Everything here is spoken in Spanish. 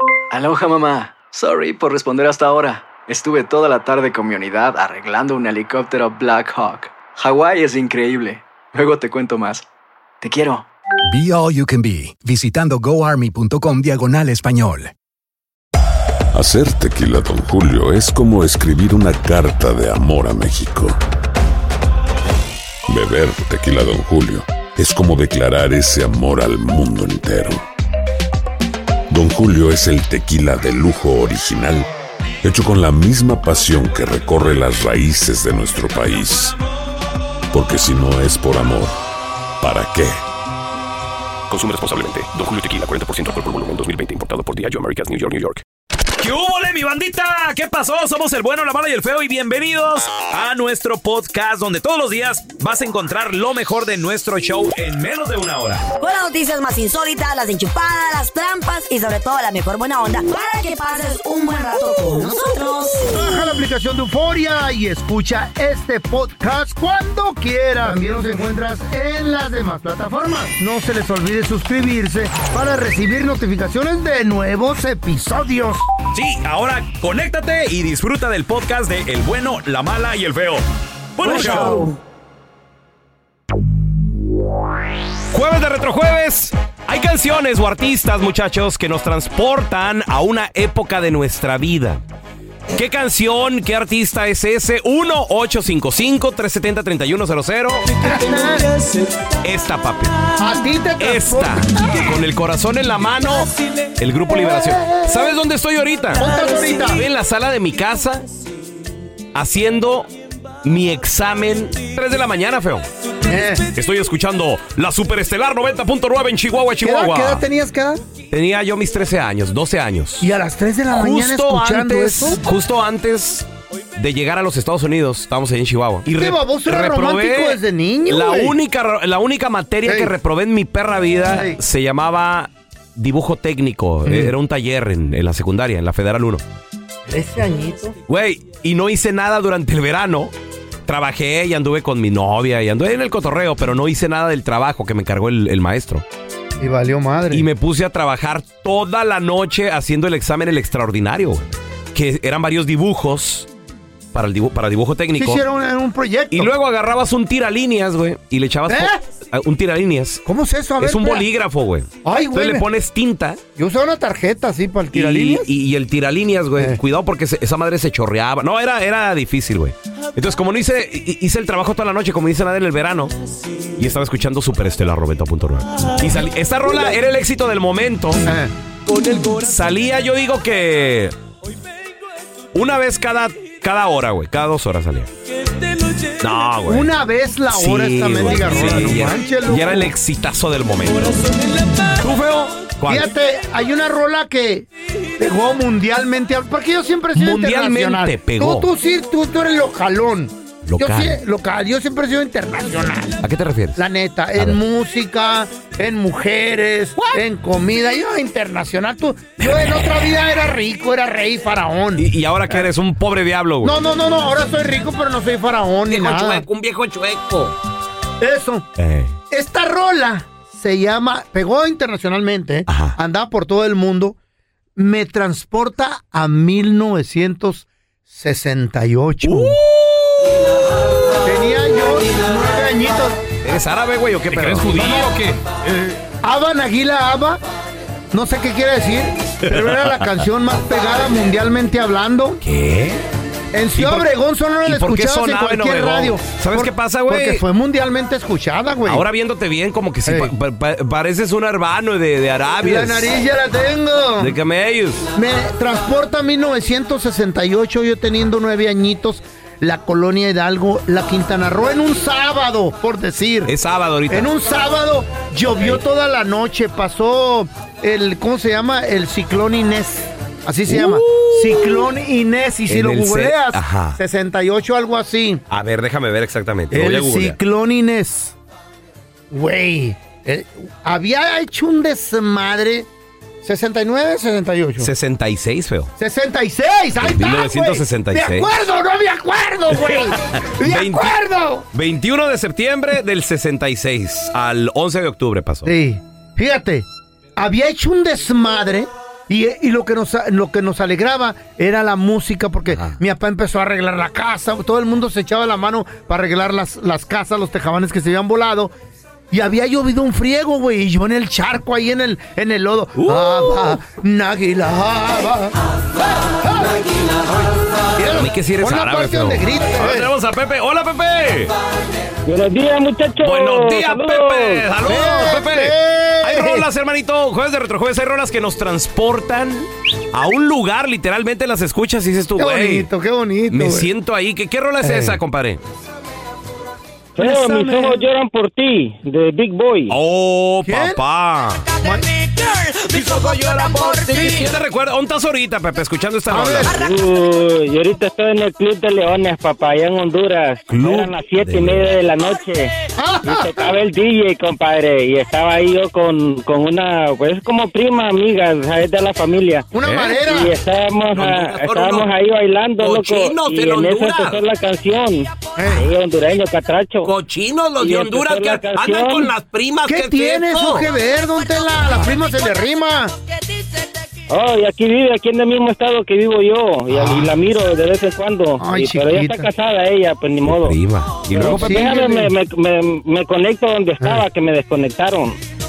Aloha mamá. Sorry por responder hasta ahora. Estuve toda la tarde con mi unidad arreglando un helicóptero Black Hawk. Hawái es increíble. Luego te cuento más. Te quiero. Be All You Can Be, visitando goarmy.com diagonal español. Hacer tequila, Don Julio, es como escribir una carta de amor a México. Beber tequila, Don Julio, es como declarar ese amor al mundo entero. Don Julio es el tequila de lujo original, hecho con la misma pasión que recorre las raíces de nuestro país. Porque si no es por amor, ¿para qué? Consume responsablemente. Don Julio Tequila, 40% alcohol por volumen, 2020. Importado por Diageo Americas, New York, New York. ¿Qué hubo, mi bandita? ¿Qué pasó? Somos el bueno, la mala y el feo y bienvenidos a nuestro podcast donde todos los días vas a encontrar lo mejor de nuestro show en menos de una hora. Con las noticias más insólitas, las enchupadas, las trampas y sobre todo la mejor buena onda para que pases un buen rato con nosotros. Baja la aplicación de Euforia y escucha este podcast cuando quieras. También nos encuentras en las demás plataformas. No se les olvide suscribirse para recibir notificaciones de nuevos episodios. Sí, ahora conéctate y disfruta del podcast de El bueno, la mala y el feo. ¡Buen show. Jueves de Retrojueves. Hay canciones o artistas, muchachos, que nos transportan a una época de nuestra vida. ¿Qué canción, qué artista es ese? 1-855-370-3100. Esta, papi. Esta. Con el corazón en la mano, el Grupo Liberación. ¿Sabes dónde estoy ahorita? Estoy en la sala de mi casa haciendo mi examen 3 de la mañana, feo. Eh, Estoy escuchando la Superestelar 90.9 en Chihuahua, ¿Qué edad, Chihuahua. qué edad tenías edad? Tenía yo mis 13 años, 12 años. Y a las 3 de la mañana Justo escuchando antes, eso. justo antes de llegar a los Estados Unidos, estábamos ahí en Chihuahua. Y baboso era romántico desde niño, La güey. única, la única materia Ey. que reprobé en mi perra vida Ey. se llamaba dibujo técnico. Era un taller en, en la secundaria, en la Federal 1. 13 añitos. Güey, y no hice nada durante el verano. Trabajé y anduve con mi novia y anduve en el cotorreo, pero no hice nada del trabajo que me encargó el, el maestro. Y valió madre. Y me puse a trabajar toda la noche haciendo el examen el extraordinario, güey. que eran varios dibujos para el dibu- para dibujo Sí, técnico. un, un proyecto. Y luego agarrabas un tiralíneas, güey, y le echabas ¿Eh? po- un tiralíneas. ¿Cómo es eso? A ver, es un espera. bolígrafo, güey. Ay, güey. Entonces le pones tinta Yo usaba una tarjeta así para el y, tiralíneas. y- y el tiralíneas, güey. Eh. Cuidado porque se- esa madre se chorreaba. No, era, era difícil, güey. Entonces, como no hice, hi- hice el trabajo toda la noche, como no hice nada en el verano, y estaba escuchando Superestela Roberto.9. Y salí, esta rola era el éxito del momento. Eh, Salía, yo digo que una vez cada, cada hora, güey. Cada dos horas salía. No, güey. Una vez la hora Sí, esta mendiga sí, rola, no ya, manches, ya era el exitazo del momento. ¿Tú, feo? ¿Cuál? Fíjate, hay una rola que pegó mundialmente. Porque yo siempre he sido Mundialmente internacional. pegó. Tú, tú sí, tú, tú eres localón. Local. Yo, sí, local. Yo siempre he sido internacional. ¿A qué te refieres? La neta, en música, en mujeres, en comida. Yo internacional. Tú, yo en otra vida era rico, era rey, faraón. Y, y ahora que eres un pobre diablo, güey. No, no, no, no. Ahora soy rico, pero no soy faraón ni nada. un viejo chueco. Eso. Eh, Esta rola se llama, pegó internacionalmente, ¿eh? Ajá. andaba por todo el mundo, me transporta a 1968. Uh. ¿Eres árabe, güey, o qué? ¿Eres judío o qué? Aba Naguila Aba, no sé qué quiere decir, pero era la canción más pegada mundialmente hablando. ¿Qué? En Ciudad por- Obregón solo la escuchabas en cualquier radio. ¿Sabes qué pasa, güey? Porque fue mundialmente escuchada, güey. Ahora viéndote bien, como que si Ey. pa- pa- pa- pareces un hermano de, de Arabia. la nariz ya la tengo. De camellos. Me transporta a 1968, yo teniendo nueve añitos. La colonia Hidalgo, la Quintana Roo, en un sábado, por decir. Es sábado ahorita. En un sábado llovió toda la noche, pasó el, ¿cómo se llama? El ciclón Inés. Así se llama. Ciclón Inés. Y si Uh. Lo googleas, Ajá. 68, algo así. A ver, déjame ver exactamente. Voy a El ciclón Inés. Güey. eh, había hecho un desmadre. 69, 68. 66, feo. 66, ahí está, güey. 1966. De acuerdo, no me acuerdo, güey. De 20 acuerdo. 21 de septiembre del 66 al 11 de octubre pasó. Sí. Fíjate, había hecho un desmadre y, y lo, que nos, lo que nos alegraba era la música porque Ajá. mi papá empezó a arreglar la casa, todo el mundo se echaba la mano para arreglar las, las casas, los tejabanes que se habían volado. Y había llovido un friego, güey, y yo en el charco ahí en el, en el lodo. Uh. Aba, Náguila, aba. Mira, A mí que si eres pon la árabe, parte feo. donde grita, A ver, güey. tenemos a Pepe. ¡Hola, Pepe! Buenos días, muchachos. Buenos días, Saludos. Pepe. Saludos, Pepe. Pepe. Hay rolas, hermanito. Jueves de retrojueves. Hay rolas que nos transportan a un lugar. Literalmente las escuchas y dices tú, Qué güey. bonito, qué bonito. Me güey. siento ahí. ¿Qué, qué rola es Ey. esa, compadre? Feo, mis ojos lloran por ti, de Big Boy. Oh, ¿Quién? papá. ¿Quién te recuerda? ¿Dónde estás ahorita, Pepe, escuchando esta A rola? Uy, y ahorita estoy en el Club de Leones, papá, allá en Honduras. Club Eran las siete de y media de la noche. Y tocaba el DJ, compadre. Y estaba ahí yo con, con una, pues como prima, amiga, es de la familia. Una ¿Eh? madera. Y estábamos, fueron estábamos ahí bailando, loco. cochinos Y en eso empezó la canción. Ahí, hondureño, catracho. Cochinos los Y de Honduras que andan con las primas. ¿Qué tiene eso que ver? ¿Dónde la, la prima se le rima? Oh, y aquí vive, aquí en el mismo estado que vivo yo. Y, y la miro de vez en cuando. Ay, Y- pero ella está casada, ella, pues ni modo. Prima. Y luego, sí. Déjame, me, me, me, me conecto donde estaba, que me desconectaron.